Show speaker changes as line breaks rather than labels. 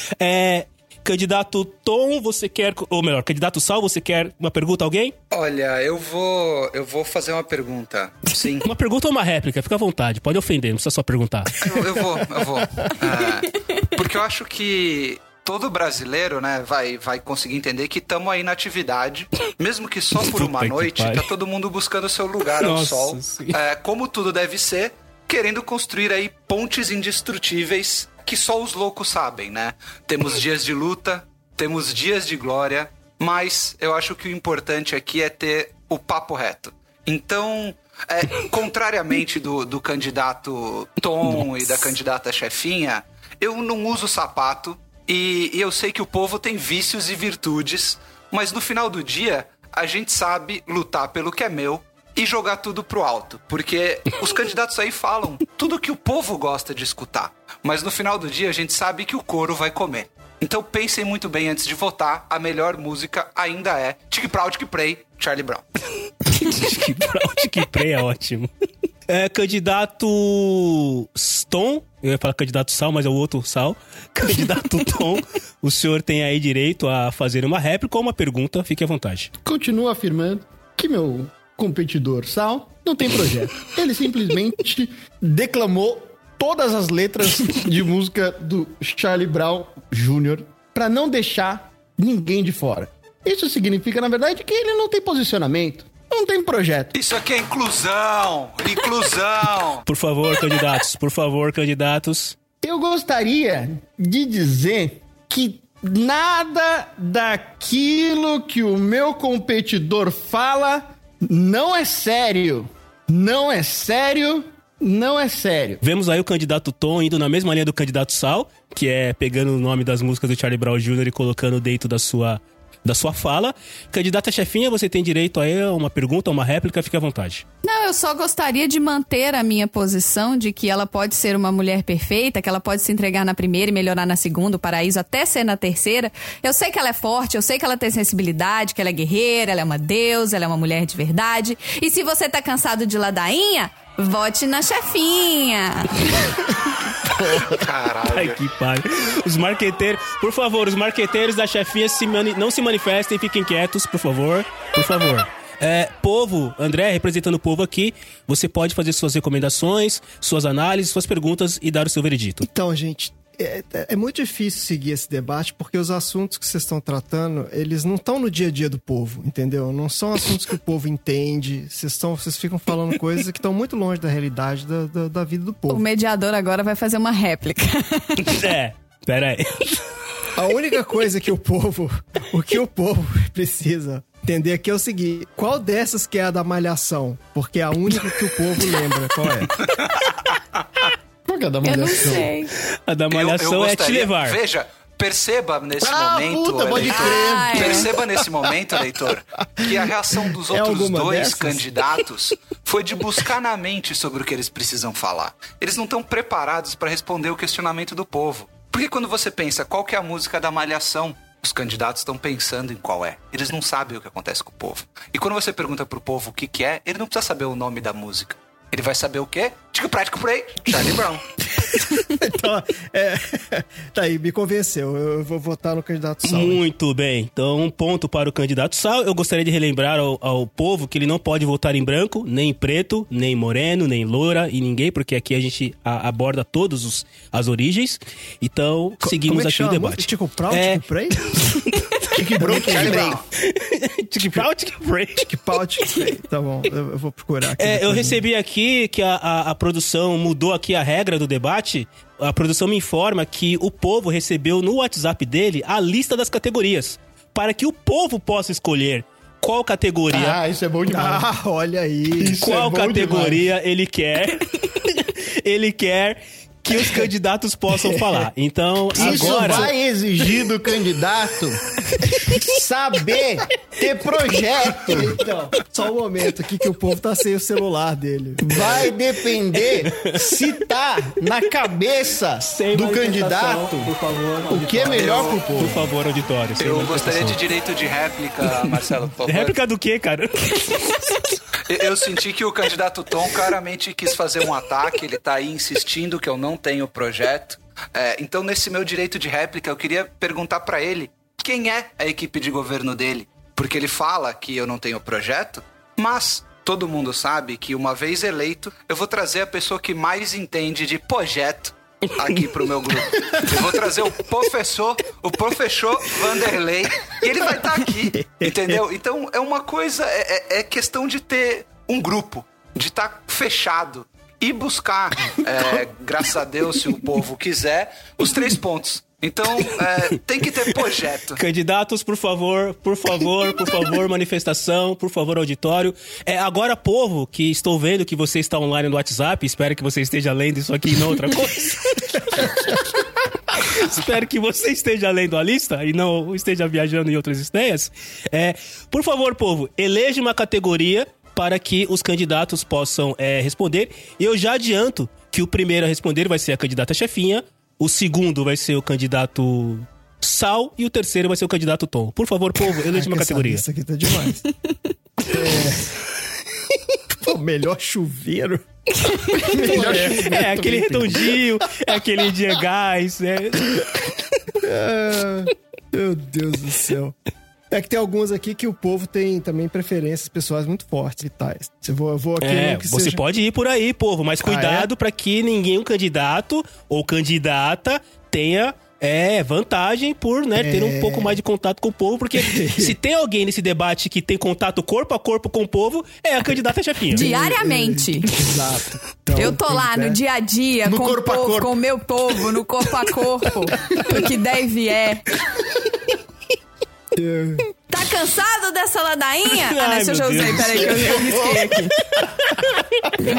É, candidato Tom, você quer. Ou melhor, candidato Sal, você quer uma pergunta a alguém?
Olha, eu vou, eu vou fazer uma pergunta. Sim.
Uma pergunta ou uma réplica? Fica à vontade, pode ofender, não precisa só perguntar.
Eu, eu vou, eu vou. É, porque eu acho que todo brasileiro, né, vai, vai conseguir entender que estamos aí na atividade. Mesmo que só por uma noite, tá todo mundo buscando seu lugar ao
Nossa
sol. É, como tudo deve ser, querendo construir aí pontes indestrutíveis que só os loucos sabem, né? Temos dias de luta, temos dias de glória, mas eu acho que o importante aqui é ter o papo reto. Então, é, contrariamente do, do candidato Tom e da candidata chefinha, eu não uso sapato e, e eu sei que o povo tem vícios e virtudes, mas no final do dia a gente sabe lutar pelo que é meu e jogar tudo pro alto, porque os candidatos aí falam tudo que o povo gosta de escutar, mas no final do dia a gente sabe que o couro vai comer. Então pensem muito bem antes de votar, a melhor música ainda é Tic Proud Tic Pray, Charlie Brown.
que Proud que Prey é ótimo. É, candidato Tom, eu ia falar candidato Sal, mas é o outro Sal. Candidato Tom, o senhor tem aí direito a fazer uma réplica ou uma pergunta, fique à vontade.
Continuo afirmando que meu competidor Sal não tem projeto. Ele simplesmente declamou todas as letras de música do Charlie Brown Jr. para não deixar ninguém de fora. Isso significa, na verdade, que ele não tem posicionamento, não tem projeto.
Isso aqui é inclusão! Inclusão!
Por favor, candidatos, por favor, candidatos.
Eu gostaria de dizer que nada daquilo que o meu competidor fala não é sério. Não é sério, não é sério.
Vemos aí o candidato Tom indo na mesma linha do candidato Sal, que é pegando o nome das músicas do Charlie Brown Jr. e colocando dentro da sua da sua fala. Candidata chefinha, você tem direito a uma pergunta, uma réplica, fique à vontade.
Não, eu só gostaria de manter a minha posição de que ela pode ser uma mulher perfeita, que ela pode se entregar na primeira e melhorar na segunda, o paraíso até ser na terceira. Eu sei que ela é forte, eu sei que ela tem sensibilidade, que ela é guerreira, ela é uma deusa, ela é uma mulher de verdade. E se você tá cansado de ladainha, vote na chefinha.
Caralho.
Ai, que pariu. Os marqueteiros, por favor, os marqueteiros da chefinha se mani- não se manifestem, fiquem quietos, por favor. Por favor. É, povo, André, representando o povo aqui, você pode fazer suas recomendações, suas análises, suas perguntas e dar o seu veredito.
Então, gente, é, é muito difícil seguir esse debate porque os assuntos que vocês estão tratando, eles não estão no dia a dia do povo, entendeu? Não são assuntos que o povo entende. Vocês, estão, vocês ficam falando coisas que estão muito longe da realidade da, da, da vida do
O
povo.
mediador agora vai fazer uma réplica.
É, pera aí.
A única coisa que o povo, o que o povo precisa entender aqui é o seguinte: qual dessas que é a da malhação? Porque é a única que o povo lembra. Qual é?
Que é da
Eu não
malhação?
sei.
A da
Eu- eu
malhação é te levar.
Veja, perceba nesse
Ah,
momento,
puta, pode
eleitor,
crer.
Ah, é.
perceba nesse momento, leitor, que a reação dos
É
outros dois
dessas?
candidatos foi de buscar na mente sobre o que eles precisam falar. Eles não estão preparados para responder o questionamento do povo. Porque quando você pensa qual que é a música da malhação, os candidatos estão pensando em qual é. Eles não sabem o que acontece com o povo. E quando você pergunta pro povo o que que é, ele não precisa saber o nome da música. Ele vai saber o quê? Tico prático por aí, Charlie Brown.
Então, é, tá aí, me convenceu. Eu vou votar no candidato Sal.
Muito bem. Então, um ponto para o candidato Sal. Eu gostaria de relembrar ao, ao povo que ele não pode votar em branco, nem em preto, nem em moreno, nem em loura e ninguém, porque aqui a gente a- aborda todos os, as origens. Então, seguimos
Como é
aqui o
chama a
debate.
música? Tico Prau,
É,
Tico Prey?
Que bronca,
Charlie
Andrei.
Brown.
Prau, tic Prey.
Tico Pau, Tico Prey. Tá bom, eu, eu vou procurar aqui.
É, eu recebi aqui que a, a, a produção mudou aqui a regra do debate. A produção me informa que o povo recebeu no WhatsApp dele a lista das categorias. Para que o povo possa escolher qual categoria,
Ah, isso é bom demais.
Ah, olha aí.
Isso
qual
é bom
categoria ele quer. ele quer que os candidatos possam falar. Então,
Isso
agora.
vai exigir do candidato saber ter projeto.
Então, só um momento aqui que o povo tá sem o celular dele.
Vai depender se tá na cabeça do candidato
Por favor,
o que é melhor pro
Por
povo.
favor, auditório. sem
Eu gostaria de direito de réplica, Marcelo, por favor.
Réplica do quê, cara?
Eu- Eu senti que o candidato Tom claramente quis fazer um ataque, ele tá aí insistindo que eu não tenho projeto. É, então, nesse meu direito de réplica, eu queria perguntar pra ele quem é a equipe de governo dele. Porque ele fala que eu não tenho projeto, mas todo mundo sabe que uma vez eleito, eu vou trazer a pessoa que mais entende de projeto aqui pro meu grupo. Eu vou trazer o professor, o professor Vanderlei, e ele vai estar aqui, entendeu? Então é uma coisa, é, é- é questão de ter um grupo, de estar fechado e buscar, é, graças a Deus, se o povo quiser, os três pontos. Então é, tem que ter projeto.
Candidatos, por favor, por favor, por favor, manifestação, por favor, auditório. É, agora, povo, que estou vendo que você está online no WhatsApp, espero que você esteja lendo isso aqui e não outra coisa. espero que você esteja lendo a lista e não esteja viajando em outras ideias. É, por favor, povo, eleja uma categoria para que os candidatos possam é, responder. E eu já adianto que o primeiro a responder vai ser a candidata chefinha, o segundo vai ser o candidato Sal e o terceiro vai ser o candidato Tom. Por favor, povo, eleja uma
Caraca,
categoria.
Isso aqui tá demais. é... Pô, melhor chuveiro.
Melhor
É,
chuveiro
é aquele
também.
retondinho, é aquele dia gás, é...
Ah, meu Deus do céu. É que tem alguns aqui que o povo tem também preferências pessoais muito fortes e tais. Eu vou, eu vou aqui
É,
que
você
seja...
pode ir por aí, povo, mas cuidado
é?
pra que ninguém, um candidato ou candidata, tenha é, vantagem por né, ter um
É.
pouco mais de contato com o povo, porque se tem alguém nesse debate que tem contato corpo a corpo com o povo, é a candidata chefinha.
Diariamente.
Exato. Então,
Eu tô lá no dia a dia,
No
com o povo, com o meu povo, no corpo a corpo, o que deve é. Tá cansado dessa ladainha? Ah,
Ai,
nessa eu já usei,
Deus.
peraí que eu, eu risquei aqui.